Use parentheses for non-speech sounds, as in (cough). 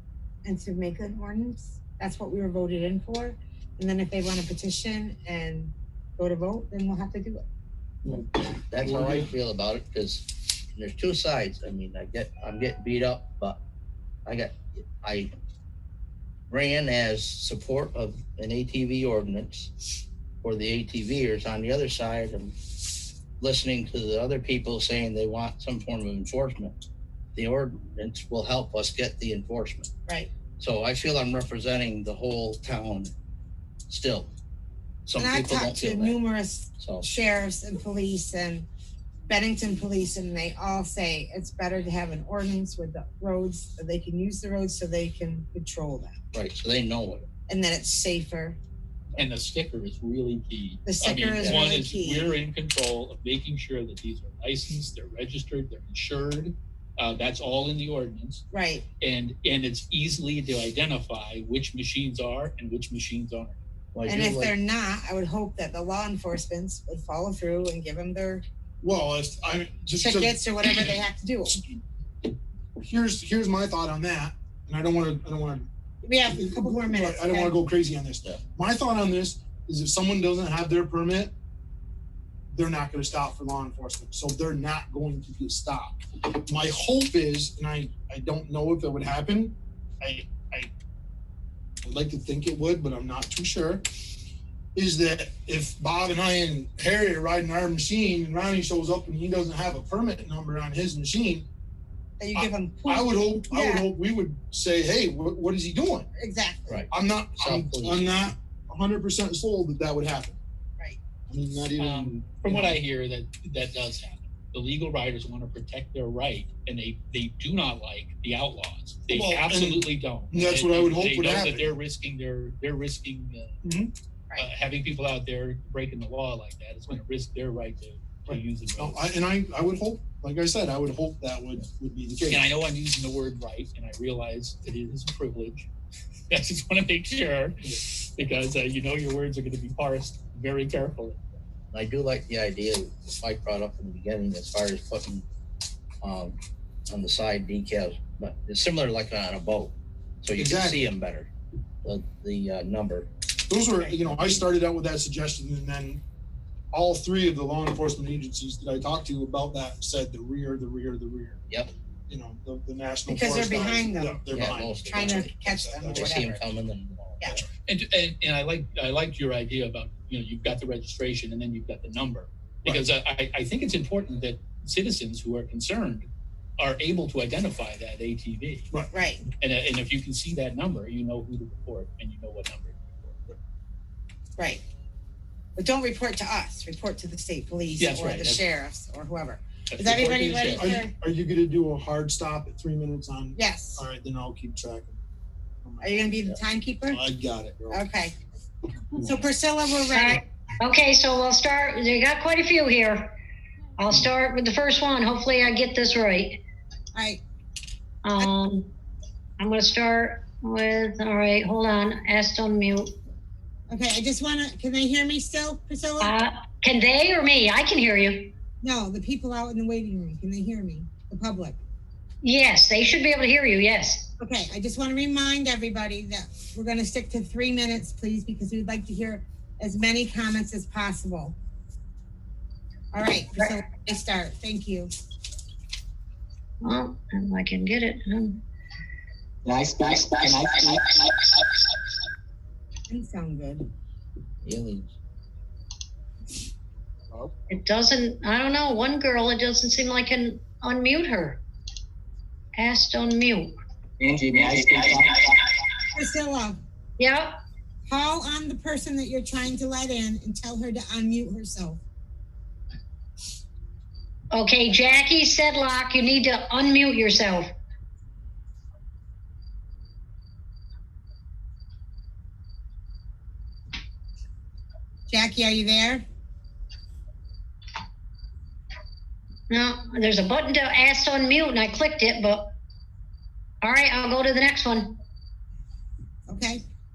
And to make an ordinance, that's what we were voted in for, and then if they want a petition and go to vote, then we'll have to do it. That's how I feel about it, because there's two sides. I mean, I get, I'm getting beat up, but I got, I ran as support of an ATV ordinance for the ATVers. On the other side, I'm listening to the other people saying they want some form of enforcement. The ordinance will help us get the enforcement. Right. So I feel I'm representing the whole town still. Some And I've people talked don't to feel that, numerous so. sheriffs and police and Bennington police, and they all say it's better to have an ordinance with the roads, so they can use the roads so they can patrol them, Right, so they know it. and that it's safer. And the sticker is really key. The sticker I mean, is one really is key. We're in control of making sure that these are licensed, they're registered, they're insured. Uh, that's all in the ordinance Right, and, and it's easily to identify which machines are and which machines aren't. Well, I and do if like- they're not, I would hope that the law enforcement would follow through and give them their Well, if, I, just, to- tickets or whatever they have to do. here's, here's my thought on that, and I don't wanna, I don't wanna We have a couple more minutes. I don't okay? wanna go crazy on this. Yeah. My thought on this is if someone doesn't have their permit, they're not gonna stop for law enforcement, so they're not going to get stopped. My hope is, and I, I don't know if it would happen, I, I would like to think it would, but I'm not too sure, is that if Bob and I and Harry are riding our machine and Ronnie shows up and he doesn't have a permit number on his machine, That you give them. I would hope, I would Yeah. hope we would say, hey, what, what is he doing? Exactly. Right. I'm not, I'm, South I'm Korea. not hundred percent sold that that would happen. Right. I mean, not even. Um, from what I hear, that, that does happen. The legal riders want to protect their right and they, they do not like the outlaws. They Well, and absolutely don't. and that's what I would hope They would know happen. That they're risking their, they're risking, uh, Mhm. uh, having people out there breaking the law like that. It's going to risk their right to, to Right. Oh, use the no, road. I- and I, I would hope, like I said, I would hope that would, would be the And I case. know I'm using the word right and I realize that it is a privilege. (laughs) I just want to make sure because, uh, you know, your words are going to be parsed very carefully. I do like the idea that Mike brought up in the beginning as far as putting um, on the side decals, but it's similar like on a boat, so you can see them better. The the uh, number, Those were, you know, I started out with that suggestion and then all three of the law enforcement agencies that I talked to about that said the rear, the rear, the rear. Yep. You know, the, the national. Because they're forest guys, behind them. yeah, They're Yeah, behind. most of Trying them. to catch them or They see them whatever. coming and. uh, Yeah. And, and, and I like, I liked your idea about, you know, you've got the registration and then you've got the number. Because I, I, I think it's important that citizens who are concerned are able to identify that ATV. Right. And, uh, and if you can see that number, you know who to report and you know what number to report. Right. But don't report to us. Report to the state police Yes, or right, the that's- sheriffs or whoever. That's Is everybody important to ready? share. Are you, are you gonna do a hard stop at three minutes on? Yes. All right, then I'll keep track. Are you going to be the timekeeper? I got it, girl. Okay. So Priscilla, we're ready. Okay, so we'll start, we got quite a few here. I'll start with the first one. Hopefully I get this right. All right. Um, I'm gonna start with, all right, hold on, asked on mute. Okay. I just want to, can they hear me still, Priscilla? Uh, can they or me? I can hear you. No, the people out in the waiting room, can they hear me? The public? Yes, they should be able to hear you, yes. Okay, I just want to remind everybody that we're going to stick to three minutes, please, because we'd like to hear as many comments as possible. All right, so I start. Thank you. Well, if I can get it. um, Nice, nice, nice, nice, nice, nice. Didn't sound good. Aliens. It doesn't, I don't know, one girl, it doesn't seem like I can unmute her. Asked on mute. Angie, nice, nice, nice. Priscilla, Yep, call on the person that you're trying to let in and tell her to unmute herself. Okay, Jackie Sedlock, you need to unmute yourself. Jackie, are you there? No, there's a button to ask to unmute and I clicked it, but. All right, I'll go to the next one. Okay,